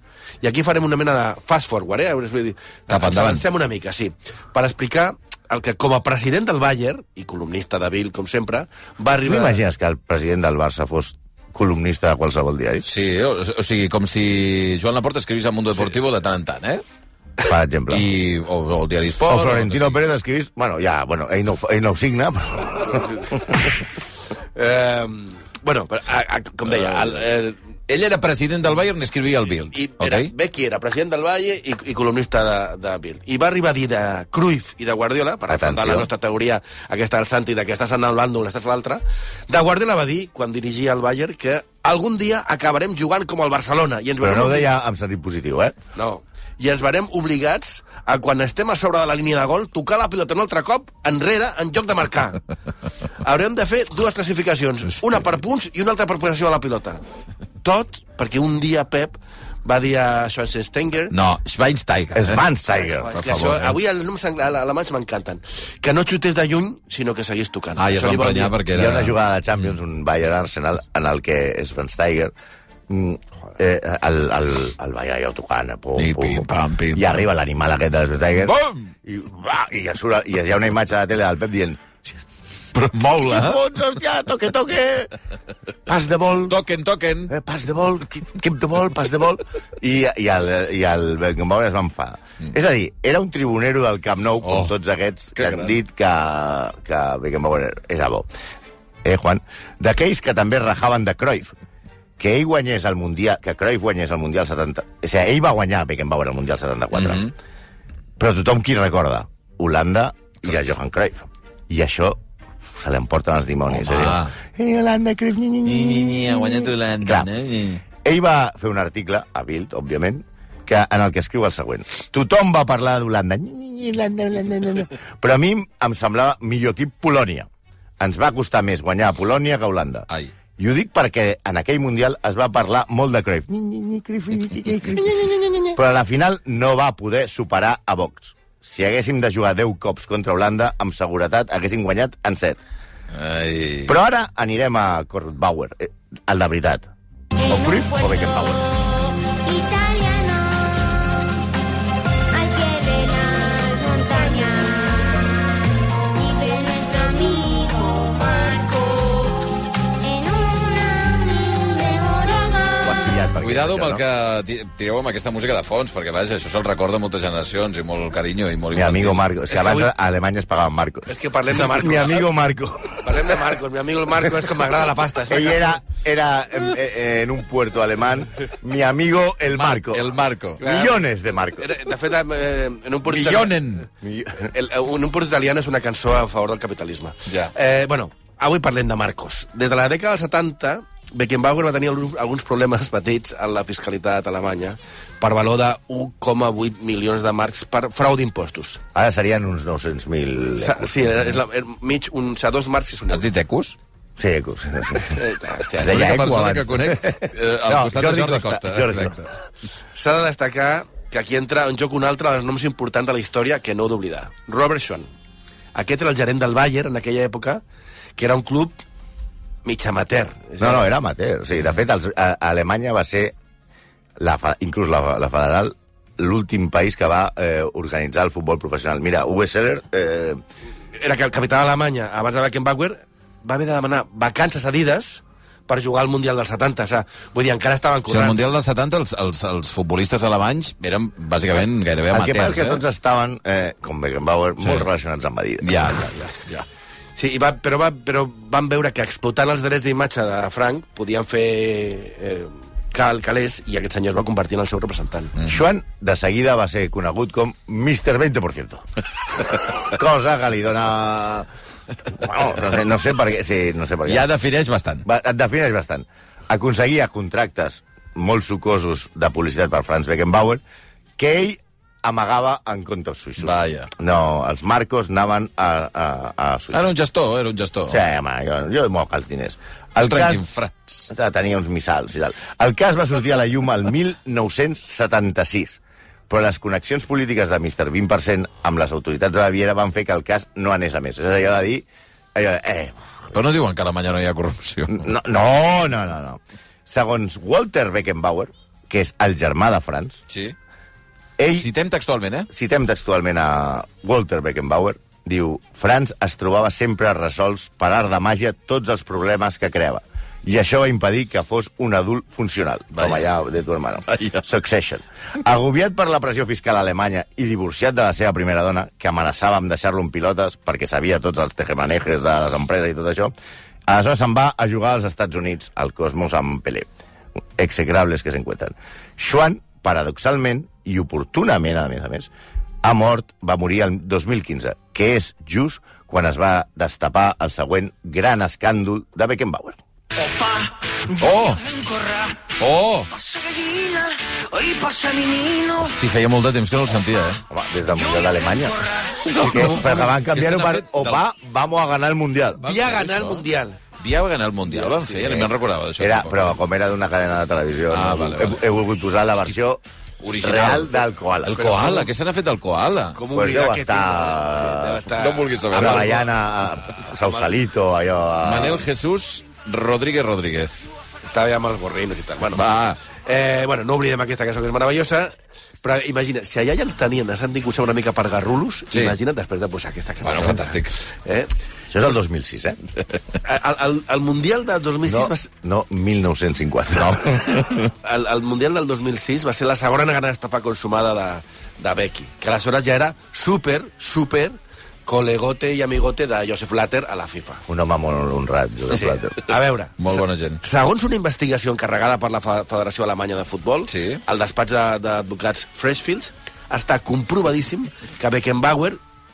I aquí farem una mena de fast forward, eh? Vull dir, Cap endavant. Avancem una mica, sí. Per explicar el que, com a president del Bayern, i columnista de Bill, com sempre, va Tu arribar... imagines que el president del Barça fos columnista de qualsevol diari? Sí, o, o sigui, com si Joan Laporta escrivís a Mundo Deportivo sí. de tant en tant, eh? Per exemple. I... I, o, o el diari O Esport... Florentino Pérez escrivís... Bueno, ja, bueno, ell no, ho fa- ell no ho signa, però... Eh, bueno, però, a, a, com deia, el, el, Ell era president del Bayern i escrivia el Bild, I era, ok? Becchi era president del Valle i, i columnista de, de Bild. I va arribar a dir de Cruyff i de Guardiola, per Atenció. afrontar la nostra teoria, aquesta del Santi, de que estàs en el bàndol, estàs a l'altre, de Guardiola va dir, quan dirigia el Bayern, que algun dia acabarem jugant com el Barcelona. I ens Però veurem no ho obli- deia amb sentit positiu, eh? No. I ens verem obligats a, quan estem a sobre de la línia de gol, tocar la pilota un altre cop enrere en lloc de marcar. Haurem de fer dues classificacions, una per punts i una altra per possessió de la pilota. Tot perquè un dia Pep va dir a Schwarzenstenger... No, Schweinsteiger. eh? És Schweinsteiger, És per que favor. això, avui el nom sang- a- a- alemanys m'encanten. Que no xutés de lluny, sinó que seguís tocant. Ah, i es va Això li vol emprenyar dir- perquè Era... Hi ha era... una jugada de Champions, un Bayern-Arsenal, en el que és Schweinsteiger mm, eh, el, el, el Bayern allò tocant, eh, pum, I pum, pim, pum, pam, pim, i arriba l'animal aquest de Schweinsteiger, Bum! i, va, i, ja surt, i hi ha una imatge de la tele del Pep dient Però qui mou-la. fots, hòstia, toque, toque, pas de vol, Toquen, toquen. eh, pas de vol, equip de vol, pas de vol, i, i, el, i el Beckenbauer es va enfadar. Mm. És a dir, era un tribunero del Camp Nou, com Oh, tots aquests que que, han gran. dit que, que Beckenbauer era bo. Eh, Juan? D'aquells que també rajaven de Cruyff, que ell guanyés el Mundial, que Cruyff guanyés el Mundial 70... O sigui, ell va guanyar Beckenbauer el Mundial 74. Mm Mhm. -hmm. Però tothom qui recorda? Holanda i el Johan Cruyff. I això se l'emporten els dimonis. Home. Eh? Ei, Holanda, Cruyff, ni, ni, ni, Clar, ell va fer un article, a Bild, òbviament, que, en el que escriu el següent. Tothom va parlar d'Holanda. Ni, ni, ni, Holanda, Holanda, Holanda. Però a mi em semblava millor equip Polònia. Ens va costar més guanyar a Polònia que a Holanda. Ai. I ho dic perquè en aquell Mundial es va parlar molt de Cruyff. Ni, ni, ni, Cruyff, ni, ni, ni, Cruyff. Però a la final no va poder superar a Vox. Si haguéssim de jugar 10 cops contra Holanda, amb seguretat haguéssim guanyat en 7. Ai. Però ara anirem a Kurt Bauer, eh, el de veritat. O Cruyff o Beckenbauer. Italiano, al pie de las montañas, vive nuestro amigo Marco en una humilde Ho has morada. pillat. perquè- Cuidado això, pel no? que ti- tireu amb aquesta música de fons, perquè vaja, això se'l recorda a moltes generacions i molt carinyo i molt Mi amigo Marco. És que abans avui- a Alemanya es pagaven Marcos. És que parlem de Marcos. Mi amigo Marco. Parlem de Marcos. Mi amigo el Marco és com m'agrada la pasta. Ell era, era en, en un puerto alemán. Mi amigo el Marco. El Marco. Clar. Millones de Marcos. Era- De fet, eh, en un porto... Millonen. Millo- El, en un port italià és una cançó a favor del capitalisme. Ja. Eh, bueno, avui parlem de Marcos. Des de la dècada dels 70, Beckenbauer va tenir alguns- alguns problemes petits en la fiscalitat alemanya per valor de 1,8 milions de marcs per frau d'impostos. Ara serien uns 900.000 Sa- euros. Sí, és la, és mig, un, o sigui, dos marcs i un Has euro. dit ecus? Sí, ecos. Eh, hòstia, L'única Es deia eco persona abans. que conec eh, al No, costat Jordi de Jordi Costa, Costa. Jordi exacte. S'ha de destacar que aquí entra en joc un altre dels noms importants de la història que no heu d'oblidar. Robert Schwan. Aquest era el gerent del Bayern en aquella època, que era un club mig amateur. És a No, no, era amateur. Sí, de fet, els, a, a Alemanya va ser, la, fe- inclús la, la federal, l'últim país que va eh, organitzar el futbol professional. Mira, Uwe Seller... Eh, era que el capità d'Alemanya, abans de Beckenbauer, va haver de demanar vacances adides per jugar al Mundial dels 70. O sigui, vull dir, encara O estaven sigui, al corrent. Mundial dels 70 els, els, els futbolistes alemanys eren bàsicament gairebé el amateurs. que passa és que eh? tots estaven, eh, com Beckenbauer, sí. molt relacionats amb Adidas. Ja, ja, ja. ja. Sí, i va, però, va, però van veure que explotant els drets d'imatge de Frank podien fer eh, cal, calés i aquest senyor es va convertir en el seu representant. Mm. Joan, de seguida, va ser conegut com Mr. 20%. Cosa que li dona... Bueno, no, sé, no sé per què... Sí, no sé per què. Ja defineix bastant. Va, et defineix bastant. Aconseguia contractes molt sucosos de publicitat per Franz Beckenbauer que ell amagava en comptes suïssos. Vaja. Ah, No, els marcos anaven a, a, a Suïssa. Era un gestor, era un gestor. Sí, home, jo, jo moc els diners. El cas Tranquil·frats. tenia uns missals i tal. El cas va sortir a la llum el 1976, però les connexions polítiques de Mr. 20% amb les autoritats de Baviera van fer que el cas no anés a més. És allò de dir... Allò de, eh, Però no diuen que a Alemanya no hi ha corrupció. no, no, no, no, no. Segons Walter Beckenbauer, que és el germà de Franz, Sí. ell, sí. Citem textualment, eh? citem textualment a Walter Beckenbauer, diu, Franz es trobava sempre resolts per art de màgia tots els problemes que creava. I això va impedir que fos un adult funcional, Vaya. com Vaja. allà de tu hermano. Vaja. Succession. Agobiat per la pressió fiscal alemanya i divorciat de la seva primera dona, que amenaçava amb deixar-lo en pilotes perquè sabia tots els tejemanejes de les empreses i tot això, aleshores se'n va a jugar als Estats Units, al Cosmos amb Pelé. Execrables que s'encuentren. Schwan, paradoxalment i oportunament, a més a més, ha mort, va morir el 2015, que és just quan es va destapar el següent gran escàndol de Beckenbauer. Oh! Oh! Hosti, feia molt de temps que no el sentia, eh? Home, des del Mundial d'Alemanya. No, que, com- però que van canviar-ho que se n'ha per fet del- Opa, vamos a ganar el Mundial. Va Via fer ganar el això? Mundial. Dia va ganar el Mundial, el van fer, ni me'n recordava d'això. Era, tampoc. però com era d'una cadena de televisió, Ah, no? vale, vale. He, he volgut posar la versió Original. real del Koala. El Koala, què se n'ha fet del Koala? Com Pues oblidar deu aquest estar- temps? Sí, deu estar... No em vulguis A saber. la Baiana, a eh, Sausalito, allò... eh. A... Manel Jesús Rodríguez Rodríguez. Estava ja amb els gorrinos i tal. Bueno, Va. Eh, bueno, no oblidem aquesta cançó que és meravellosa, però imagina, si allà ja ens tenien, ens han tingut una mica per garrulos, Sí. sí. imagina't després de posar aquesta cançó. Bueno, fantàstic. Eh? Això és el 2006, eh? El, el, el Mundial del 2006 No, va ser... no 1950. No. El, el Mundial del 2006 va ser la segona gran estafa consumada de, de Becky, que aleshores ja era super, super col·legote i amigote de Joseph Blatter a la FIFA. Un home molt honrat, Josep Sí. Plater. A veure, Molt bona gent. Segons una investigació encarregada per la Fe- Federació Alemanya de Futbol, Sí. al despatx de- d'advocats Freshfields, està comprovadíssim que Beckenbauer,